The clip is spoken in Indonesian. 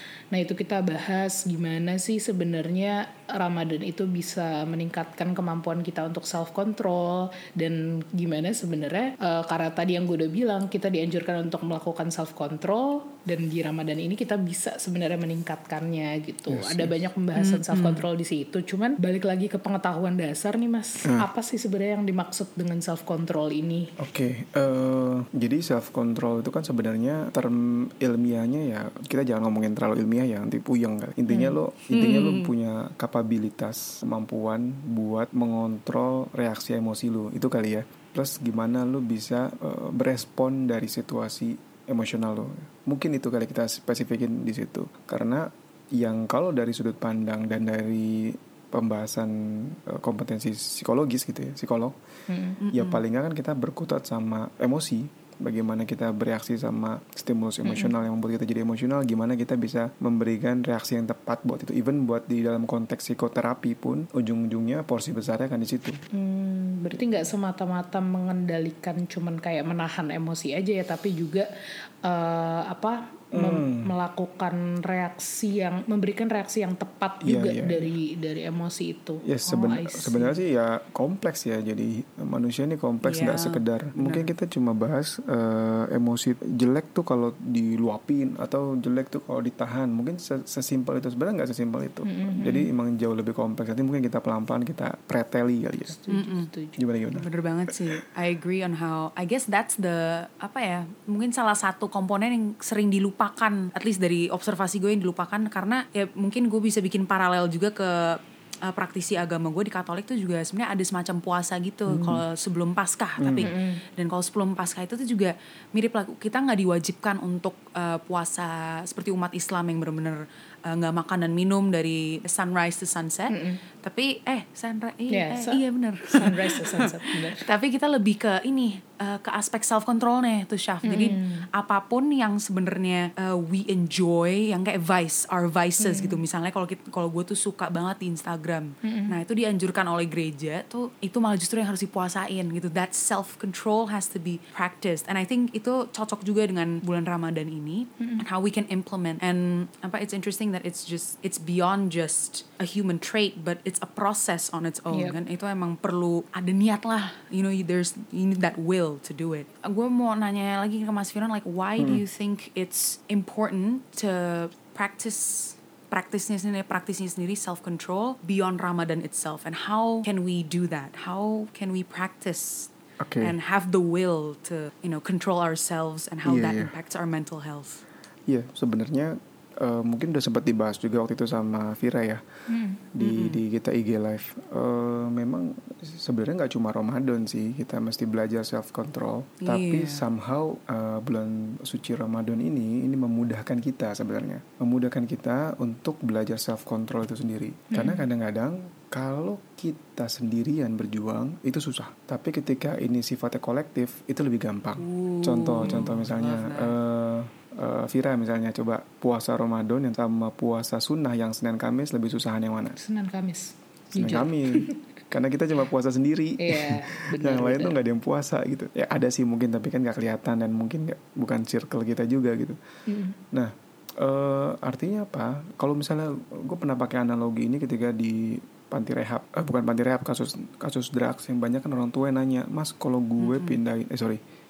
Nah itu kita bahas gimana sih sebenarnya Ramadan itu bisa meningkatkan kemampuan kita untuk self control dan gimana sebenarnya eh, karena tadi yang gue udah bilang kita dianjurkan untuk melakukan self control dan di Ramadan ini kita bisa sebenarnya meningkatkannya gitu. Ada banyak pembahasan self control di situ. Cuman balik lagi ke pengetahuan dasar nih Mas. Apa sih sebenarnya yang dimaksud dengan self control ini? Oke, eh, jadi self control itu kan sebenarnya term ilmiahnya ya kita jangan ngomongin terlalu ilmiah ya nanti puyeng kan. Intinya lo intinya lo punya kapabilitas kemampuan buat mengontrol reaksi emosi lo itu kali ya. Plus gimana lo bisa eh, berespon dari situasi emosional lo. Mungkin itu kali kita spesifikin di situ. Karena yang kalau dari sudut pandang dan dari pembahasan eh, kompetensi psikologis gitu ya, psikolog ya paling nggak kan kita berkutat sama emosi. Bagaimana kita bereaksi sama stimulus emosional yang membuat kita jadi emosional gimana kita bisa memberikan reaksi yang tepat buat itu. Even buat di dalam konteks psikoterapi pun ujung-ujungnya porsi besarnya kan di situ. Hmm, berarti nggak semata-mata mengendalikan cuman kayak menahan emosi aja ya, tapi juga eh, apa mem- melakukan reaksi yang memberikan reaksi yang tepat Iya, juga iya, dari dari emosi itu. Ya Oh, seben- see. sebenarnya sih ya kompleks ya. Jadi manusia ini kompleks Iya, nggak sekedar. Mungkin kita cuma bahas eh, emosi jelek tuh kalau diluapin atau jelek tuh kalau ditahan. Mungkin se- sesimpel itu sebenarnya nggak sesimpel itu. Jadi emang jauh lebih kompleks. Nanti mungkin kita pelan-pelan kita preteli kali ya. Setuju, setuju. Gimana gimana? Bener banget sih. I agree on how I guess that's the apa ya? Mungkin salah satu komponen yang sering dilupakan at least dari observasi gue yang dilupakan karena ya mungkin gue bisa bikin paralel juga ke uh, praktisi agama gue di Katolik tuh juga sebenarnya ada semacam puasa gitu kalau sebelum Paskah tapi dan kalau sebelum Paskah itu tuh juga mirip lah kita nggak diwajibkan untuk uh, puasa seperti umat Islam yang benar-benar uh, nggak makan dan minum dari sunrise to sunset tapi eh sunrise Ya, iya, eh, sun- iya bener Sunrise to sunset, bener. tapi kita lebih ke ini uh, ke aspek self controlnya tuh Syaf. Jadi apa pun yang sebenarnya uh, we enjoy yang kayak vice, our vices gitu. Misalnya kalau kita- kalau gue tuh suka banget di Instagram. Nah, itu dianjurkan oleh gereja tuh itu malah justru yang harus dipuasain gitu. That self control has to be practiced. And I think itu cocok juga dengan bulan Ramadan ini and how we can implement. And apa it's interesting that it's just it's beyond just a human trait but it's a process on its own. Yep. kan itu emang perlu ada niat lah. You know there's you need that will to do it. Gue mau nanya lagi ke Mas Firan like why do you think it's important to practice praktisnya sendiri praktisnya sendiri self control beyond Ramadan itself? And how can we do that? How can we practice Oke. and have the will to you know control ourselves and how Iya, that iya. impacts our mental health? Iya, sebenarnya eh, mungkin udah sempat dibahas juga waktu itu sama Vira ya di di kita IG live. Eh, memang sebenarnya nggak cuma Ramadan sih kita mesti belajar self control, tapi Iya. somehow eh, bulan suci Ramadan ini ini memudahkan kita sebenarnya, memudahkan kita untuk belajar self control itu sendiri. Karena kadang-kadang kalau kita sendirian berjuang itu susah, tapi ketika ini sifatnya kolektif itu lebih gampang. Contoh, contoh misalnya. eh, eh, Vira misalnya coba puasa Ramadan yang sama puasa sunnah yang Senin Kamis lebih susahan yang mana? Senin Kamis. Senin Jujur. Kamis. Karena kita cuma puasa sendiri. Iya, benar. yang lain tuh nggak ada yang puasa gitu. Ya ada sih mungkin tapi kan nggak kelihatan dan mungkin nggak bukan circle kita juga gitu. Mm. Nah eh, artinya apa? Kalau misalnya gue pernah pakai analogi ini ketika di panti rehab, eh, bukan panti rehab kasus kasus drugs yang banyak kan orang tua yang nanya, mas kalau gue pindahin, eh sorry,